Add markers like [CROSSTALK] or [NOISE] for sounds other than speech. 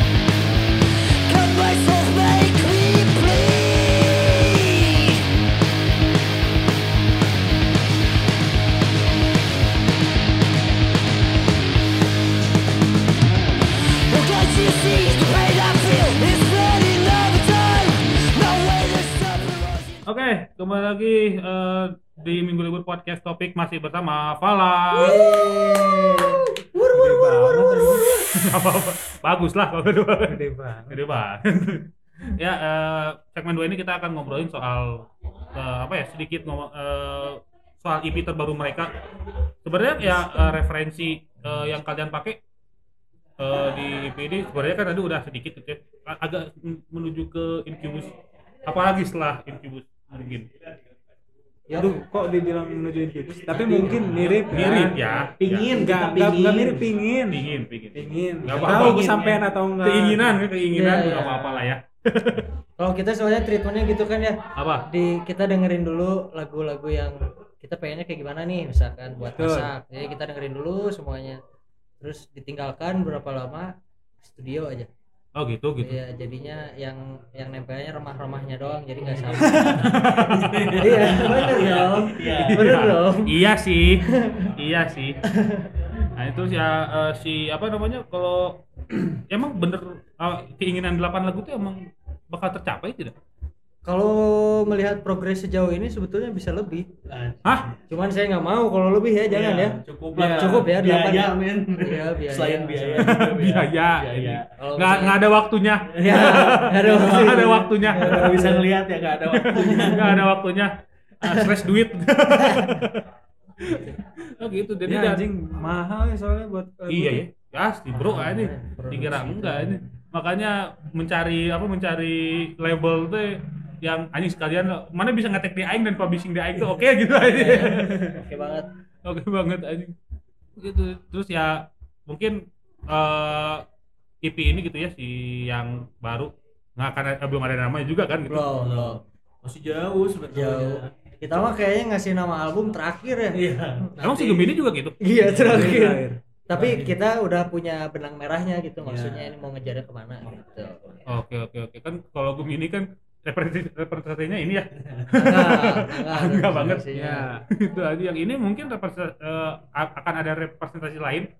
Can myself make me bleed? Well, can't you see the pain I feel is spreading over time? No way to stop the rush. Oke, kembali lagi uh, di Minggu Libur Podcast Topik masih bersama Fala. Wur wur wur wur wur wur. Bagus lah kalau dua. Gede banget. Gede banget. [LAUGHS] ya, eh, segmen 2 ini kita akan ngobrolin soal eh, apa ya? Sedikit ngomong eh, soal IP terbaru mereka. Sebenarnya ya eh, referensi eh, yang kalian pakai eh, di IP ini sebenarnya kan tadi udah sedikit gitu ya. A- Agak m- menuju ke Incubus. Apalagi setelah Incubus mungkin. Ya. Aduh, kok dibilang menuju infus? Tapi mungkin mirip ya. Mirip ya. Pingin, kita Enggak, enggak, enggak mirip pingin. pingin. Pingin, pingin. Pingin. Nggak Enggak apa-apa. tahu Pingin, kesampaian ya. atau enggak. Keinginan, keinginan Iya, iya. nggak apa-apa lah ya. Kalau Oh, kita soalnya treatmentnya gitu kan ya, Apa? di kita dengerin dulu lagu-lagu yang kita pengennya kayak gimana nih, misalkan buat Betul. masak. Jadi kita dengerin dulu semuanya, terus ditinggalkan berapa lama studio aja. Oh gitu gitu. Iya, jadinya yang yang nempelnya remah-remahnya doang, jadi nggak sama. iya, bener dong. Iya. Bener dong. Iya sih, iya sih. Nah itu ya eh, si apa namanya kalau [CLEARS THROAT] emang bener eh, keinginan 8 lagu itu emang bakal tercapai tidak? Kalau melihat progres sejauh ini sebetulnya bisa lebih. Hah? Cuman saya nggak mau kalau lebih ya, jangan Iya, ya. Cukup lah. Cukup ya, delapan biaya, ya. men. Iya, biaya. Selain biaya. Biaya, iya. ini. Biaya. Kalau Nggak misalnya- nggak ada waktunya. Ya, ada waktu. Nggak ada waktunya. Nggak bisa ngelihat ya, nggak ada waktunya. [LAUGHS] Nggak ada waktunya. Ah, stress duit. oh gitu jadi Ya, dan- anjing mahal ya soalnya buat lagu. Iya ya. Pasti bro Mahal, ini bro. dikira Produksi enggak itu. ini. Makanya mencari apa mencari label tuh yang anjing sekalian lo, mana bisa ngetek di aing dan publishing di aing tuh oke gitu Iya, aja. [LAUGHS] Oke banget. [LAUGHS] Oke banget anjing. Gitu. Terus ya mungkin eh IP ini gitu ya si yang baru nggak akan eh, belum ada namanya juga kan gitu. belum belum masih jauh sebetulnya jauh kita mah kayaknya ngasih nama album terakhir ya iya Emang si Nanti- Gemini juga gitu. iya terakhir Terakhir. tapi kita udah punya benang merahnya gitu maksudnya ini mau ngejarnya kemana gitu Oke oke oke kan kalau Gemini kan representasi- representasinya ini ya [LAUGHS] Angga enggak banget. Iya. gitu aja yang ini mungkin representasi, eh, a- akan ada representasi lain